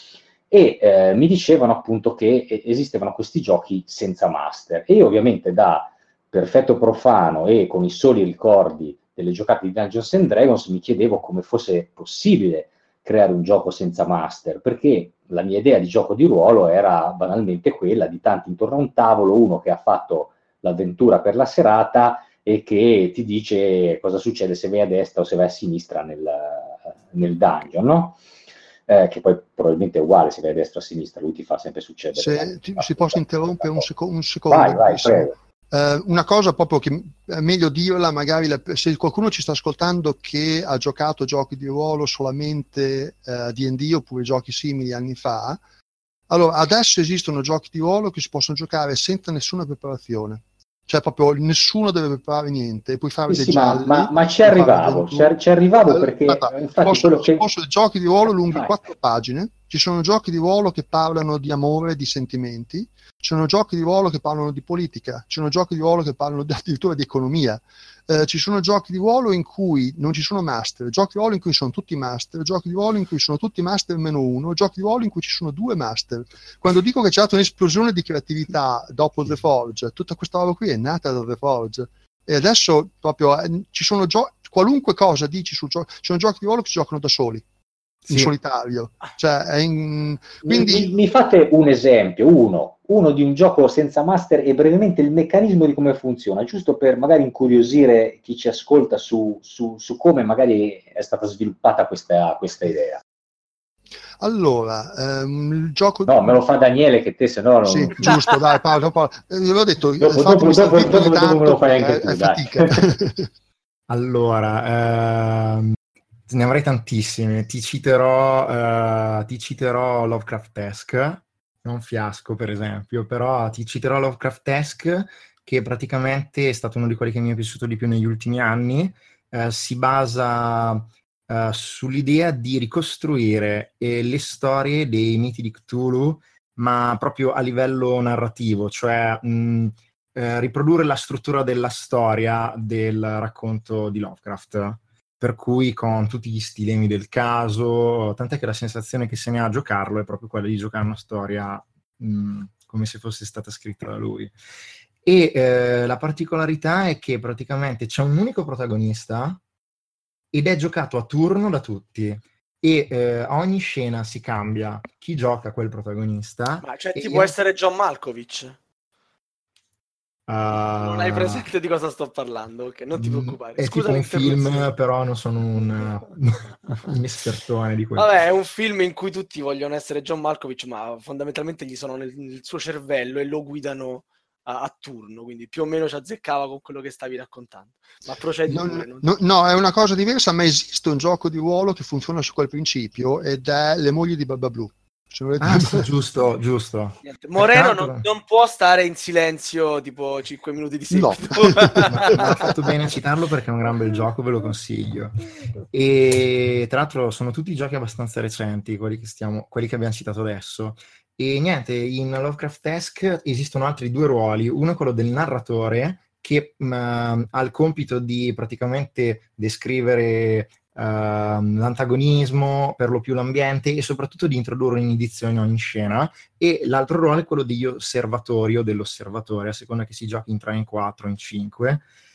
E eh, mi dicevano appunto che esistevano questi giochi senza master. E io ovviamente da perfetto profano e con i soli ricordi delle giocate di Dungeons and Dragons mi chiedevo come fosse possibile creare un gioco senza master, perché la mia idea di gioco di ruolo era banalmente quella di tanti intorno a un tavolo, uno che ha fatto l'avventura per la serata e che ti dice cosa succede se vai a destra o se vai a sinistra nel, nel dungeon, no? Eh, che poi probabilmente è uguale se vai a destra o a sinistra, lui ti fa sempre succedere. Se ti, si posso interrompere un, seco- un secondo? Vai, vai, prego. Uh, una cosa proprio che è meglio dirla, magari la, se qualcuno ci sta ascoltando che ha giocato giochi di ruolo solamente uh, eh, DD oppure giochi simili anni fa, allora adesso esistono giochi di ruolo che si possono giocare senza nessuna preparazione. Cioè, proprio nessuno deve preparare niente, puoi fare sì, dei sì, gialli. Ma, ma ci arrivavo, ci, arrivavo perché. Allora, infatti, posso, che... posso giochi di ruolo lunghi quattro pagine. Ci sono giochi di ruolo che parlano di amore di sentimenti ci sono giochi di ruolo che parlano di politica, ci sono giochi di ruolo che parlano addirittura di economia, eh, ci sono giochi di ruolo in cui non ci sono master, giochi di ruolo in cui sono tutti master, giochi di ruolo in cui sono tutti master meno uno, giochi di ruolo in cui ci sono due master. Quando dico che c'è stata un'esplosione di creatività dopo The Forge, tutta questa roba qui è nata da The Forge. E adesso proprio eh, ci sono giochi, qualunque cosa dici sul gioco, ci sono giochi di ruolo che si giocano da soli in sì. solitario. Cioè, in... Quindi... Mi, mi, fate un esempio, uno, uno di un gioco senza master e brevemente il meccanismo di come funziona, giusto per magari incuriosire chi ci ascolta su, su, su come magari è stata sviluppata questa, questa idea. Allora, ehm, il gioco... No, me lo fa Daniele che te se no... Non... Sì, giusto, dai Paolo, Paolo. Eh, avevo detto... Dopo, dopo, dopo, dopo, dopo me lo fai anche tu, dai. allora, ehm, ne avrei tantissime. Ti citerò, uh, ti citerò Lovecraft-esque, non Fiasco per esempio, però ti citerò Lovecraft-esque che praticamente è stato uno di quelli che mi è piaciuto di più negli ultimi anni. Uh, si basa uh, sull'idea di ricostruire eh, le storie dei miti di Cthulhu, ma proprio a livello narrativo, cioè mh, eh, riprodurre la struttura della storia del racconto di Lovecraft per cui con tutti gli stilemi del caso, tant'è che la sensazione che se ne ha a giocarlo è proprio quella di giocare una storia mh, come se fosse stata scritta da lui. E eh, la particolarità è che praticamente c'è un unico protagonista ed è giocato a turno da tutti e eh, a ogni scena si cambia chi gioca quel protagonista. Ma cioè, ti può essere John Malkovich? Non hai presente di cosa sto parlando, ok? Non ti mm, preoccupare. È Scusa tipo un film, però non sono un, un espertone di quello. Vabbè, è un film in cui tutti vogliono essere John Malkovich, ma fondamentalmente gli sono nel, nel suo cervello e lo guidano a, a, turno, quindi più o meno ci azzeccava con quello che stavi raccontando. Ma procedi no, pure, no, no, è una cosa diversa, ma esiste un gioco di ruolo che funziona su quel principio ed è Le mogli di Babba Blu. Ah, giusto, giusto. Niente. Moreno non, non, può stare in silenzio tipo 5 minuti di seguito. No. ma, ma ha fatto bene a citarlo perché è un gran bel gioco, ve lo consiglio. E tra l'altro sono tutti giochi abbastanza recenti, quelli che, stiamo, quelli che abbiamo citato adesso. E niente, in Lovecraft Task esistono altri due ruoli, uno è quello del narratore che mh, mm, ha il compito di praticamente descrivere l'antagonismo, per lo più l'ambiente e soprattutto di introdurre un'edizione in ogni scena e l'altro ruolo è quello degli osservatori o dell'osservatore, a seconda che si giochi in 3, in 4, in 5,